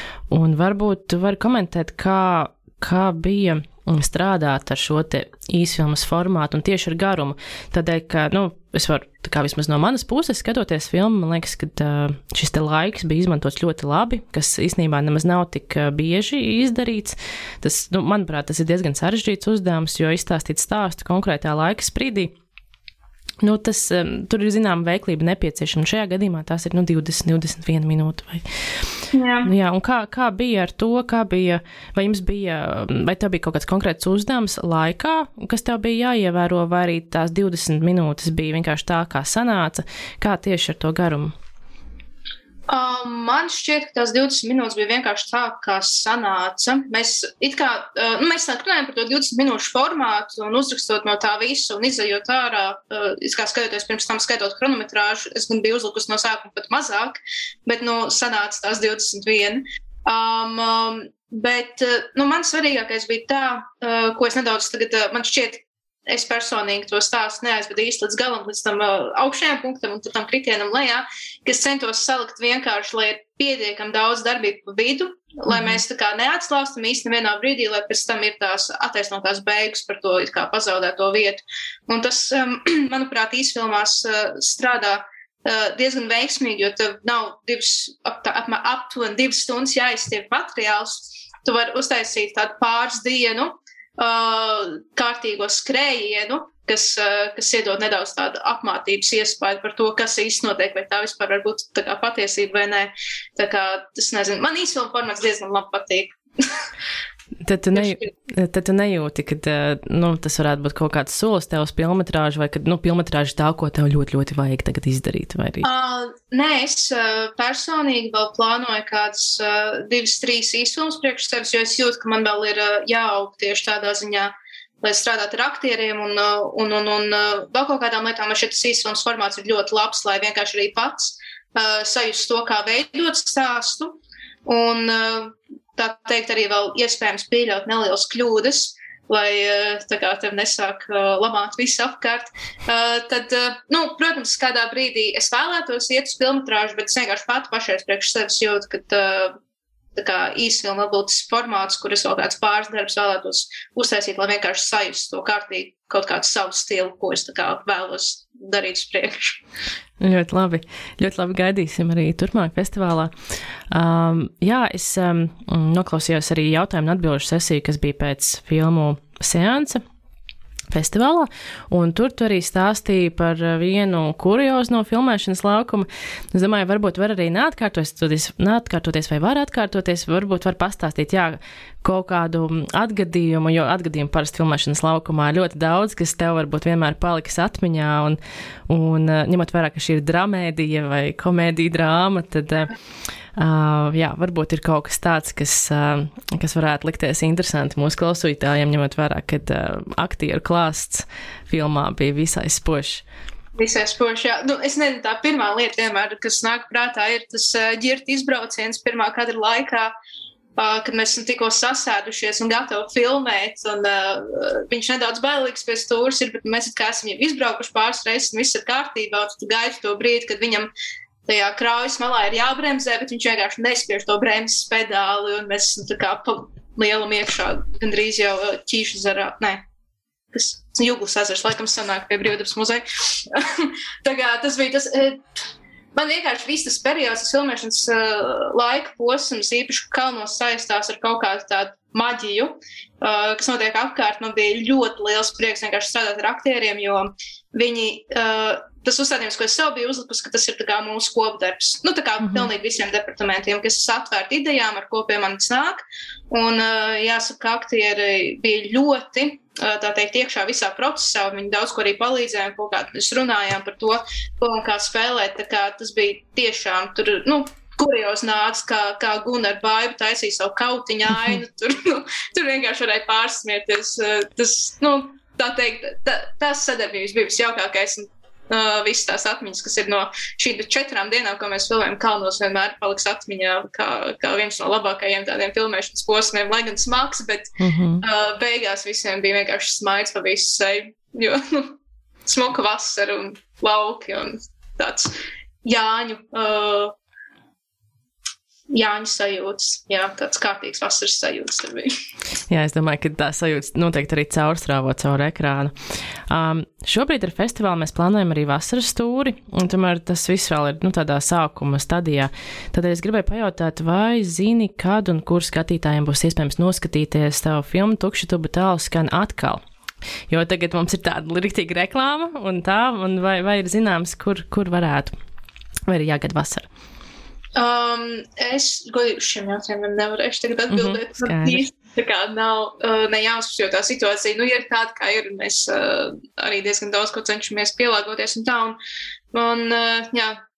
Un varbūt tu vari komentēt, kā, kā bija strādāt ar šo īsfilmas formātu un tieši ar garumu. Tādēļ, ka, nu, es varu, kā vismaz no manas puses, skatoties filmu, man liekas, ka uh, šis laiks bija izmantots ļoti labi, kas īstenībā nemaz nav tik bieži izdarīts. Tas, nu, manuprāt, tas ir diezgan sarežģīts uzdevums, jo izstāstīt stāstu konkrētā laika sprīdī Nu, tas, um, tur ir zināma veiklība nepieciešama. Šajā gadījumā tās ir nu, 20, 21 minūtes. Vai, jā. Nu, jā, kā, kā bija ar to, bija, vai jums bija, vai tev bija kaut kāds konkrēts uzdevums laikā, kas tev bija jāievēro, vai arī tās 20 minūtes bija vienkārši tā, kā sanāca, kā tieši ar to garumu? Uh, man šķiet, ka tās 20 minūtes bija vienkārši tā, kā sanāca. Mēs, kā, uh, nu, mēs runājam par to 20 minūšu formātu, un uzrakstot no tā visu, un izējot ārā, uh, kā skatoties pirms tam, skaitot chronometrāžu, es gan biju uzlikusi no sākuma pat mazāk, bet nu, sanāca tās 21. Um, um, bet nu, man svarīgākais bija tā, ko es nedaudz tagad, man šķiet, es personīgi to stāstu neaizvedu īsti līdz galam, līdz tam uh, augšējam punktam un tam kritienam lejā, kas centos salikt vienkārši, lai ir pietiekami daudz darbību pa vidu, mm. lai mhm. mēs tā kā neatslāstam īsti vienā brīdī, lai pēc tam ir tās attaisnotās beigas par to kā pazaudēto vietu. Un tas, um, manuprāt, īsfilmās uh, strādā uh, diezgan veiksmīgi, jo tev nav divas, ap, ap, aptuveni divas stundas jāizstiep materiāls. Tu vari uztaisīt tādu pāris dienu kārtīgo skrējienu, kas, kas iedod nedaudz tādu apmātības iespēju par to, kas īsti notiek, vai tā vispār var būt patiesība vai nē. Tā kā, tas nezinu, man īstenībā formāts diezgan labi patīk. Tad tu, ne, tad tu nejūti, ka nu, tas varētu būt kaut kāds solis tev uz filmatrāžu, vai ka nu, ir tā, ko tev ļoti, ļoti vajag tagad izdarīt? Uh, nē, es uh, personīgi vēl plānoju kādas uh, divas, trīs īsums priekš sevis, jo es jūtu, ka man vēl ir uh, jāaug tieši tādā ziņā. Lai strādātu ar aktieriem un, un, un, un vēl kaut kādām lietām, man šis īsums formāts ir ļoti labs, lai vienkārši arī pats uh, sajust to, kā veidot stāstu. Un, uh, tā teikt, arī vēl iespējams pieļaut nelielas kļūdas, lai eh, tā kā tev nesāk uh, lamāt visu apkārt. Uh, tad, nu, protams, kādā brīdī es vēlētos iet uz filmatrāžu, bet es vienkārši pati pašais priekš sevis jūtu, ka kā īsfilma būtu tas formāts, kur es vēl kāds pāris darbs vēlētos uztaisīt, lai vienkārši sajustu to kārtīgi kaut kādu savu stilu, ko es kā vēlos darīt uz priekšu. Ļoti labi. Ļoti labi gaidīsim arī turpmāk festivālā. Um, jā, es um, noklausījos arī jautājumu un atbilžu sesiju, kas bija pēc filmu seansa festivālā, un tur tu arī stāstīja par vienu kuriozu no filmēšanas laukuma. Es domāju, varbūt var arī neatkārtoties, neatkārtoties vai var atkārtoties, varbūt var pastāstīt, jā, kaut kādu atgadījumu, jo atgadījumu parasti filmēšanas laukumā ļoti daudz, kas tev varbūt vienmēr paliks atmiņā, un, un ņemot vērā, ka šī ir dramēdija vai komēdija drāma, tad Uh, jā, varbūt ir kaut kas tāds, kas, uh, kas varētu likties interesanti mūsu klausītājiem, ņemot vērā, ka uh, aktieru klāsts filmā bija visai spožs. Visai spoži, jā. Nu, es nezinu, tā pirmā lieta, vienmēr, kas nāk prātā, ir tas uh, ģirta izbrauciens pirmā kadra laikā, uh, kad mēs tikko sasēdušies un gatavi filmēt. Un, uh, viņš nedaudz bailīgs pēc stūres ir, bet mēs kā esam jau izbraukuši pāris reizes un viss ir kārtībā. Tu gaidi to brīdi, kad viņam tajā kraujas malā ir jābremzē, bet viņš vienkārši nespiež to bremzes pedāli, un mēs esam tā kā pa lielam iekšā gandrīz jau uh, ķīšu zarā. Nē. Tas Jūglas ezers laikam sanāk pie brīvdabas muzeja. tā kā tas bija tas. Eh, man vienkārši viss tas periods, tas filmēšanas uh, laika posms, īpaši kalnos saistās ar kaut kādu tādu maģiju, uh, kas notiek apkārt. Man bija ļoti liels prieks vienkārši strādāt ar aktieriem, jo viņi uh, tas uzstādījums, ko es sev biju uzlikusi, ka tas ir mūsu kopdarbs. Nu, tā kā mm -hmm. pilnīgi visiem departamentiem, kas ir atvērti idejām, ar ko pie manis nāk. Un jāsaka, aktieri bija ļoti tā teikt, iekšā visā procesā. Viņi daudz ko arī palīdzēja, mēs runājām par to, ko un kā spēlēt. Tā kā tas bija tiešām tur, nu, kurjos nāca, kā, kā Gunārs Baiba taisīja savu kautiņu ainu. Tur, nu, tur vienkārši varēja pārsmieties. Tas, nu, tā teikt, tā, tās sadarbības bija visjaukākais. Un Uh, visas tās atmiņas, kas ir no šīm četrām dienām, ko mēs filmējam, kalnos vienmēr paliks atmiņā kā, kā viens no labākajiem tādiem filmēšanas posmiem, lai gan smags, bet mm -hmm. uh, beigās visiem bija vienkārši smaids pa visu seju, jo nu, smuka vasara un lauki un tāds Jāņu uh, Jāņa sajūtas, jā, tāds kārtīgs vasaras sajūtas tur bija. Jā, es domāju, ka tā sajūta noteikti arī caurstrāvo caur ekrānu. Um, šobrīd ar festivālu mēs plānojam arī vasaras stūri, un tomēr tas viss vēl ir nu, tādā sākuma stadijā. Tādēļ es gribēju pajautāt, vai zini, kad un kur skatītājiem būs iespējams noskatīties tavu filmu Tukša tuba tālu skan atkal? Jo tagad mums ir tāda rīktīga reklāma, un tā, un vai, vai ir zināms, kur, kur varētu, vai ir jāgad vasara? Um, es godīgi uz šiem jautājumiem nevarēšu tagad atbildēt. Mm -hmm, tā kā nav uh, ne jāuzsver, jo tā situācija, nu, ir tāda, kā ir, mēs uh, arī diezgan daudz ko cenšamies pielāgoties un tā. Un, un uh, jā,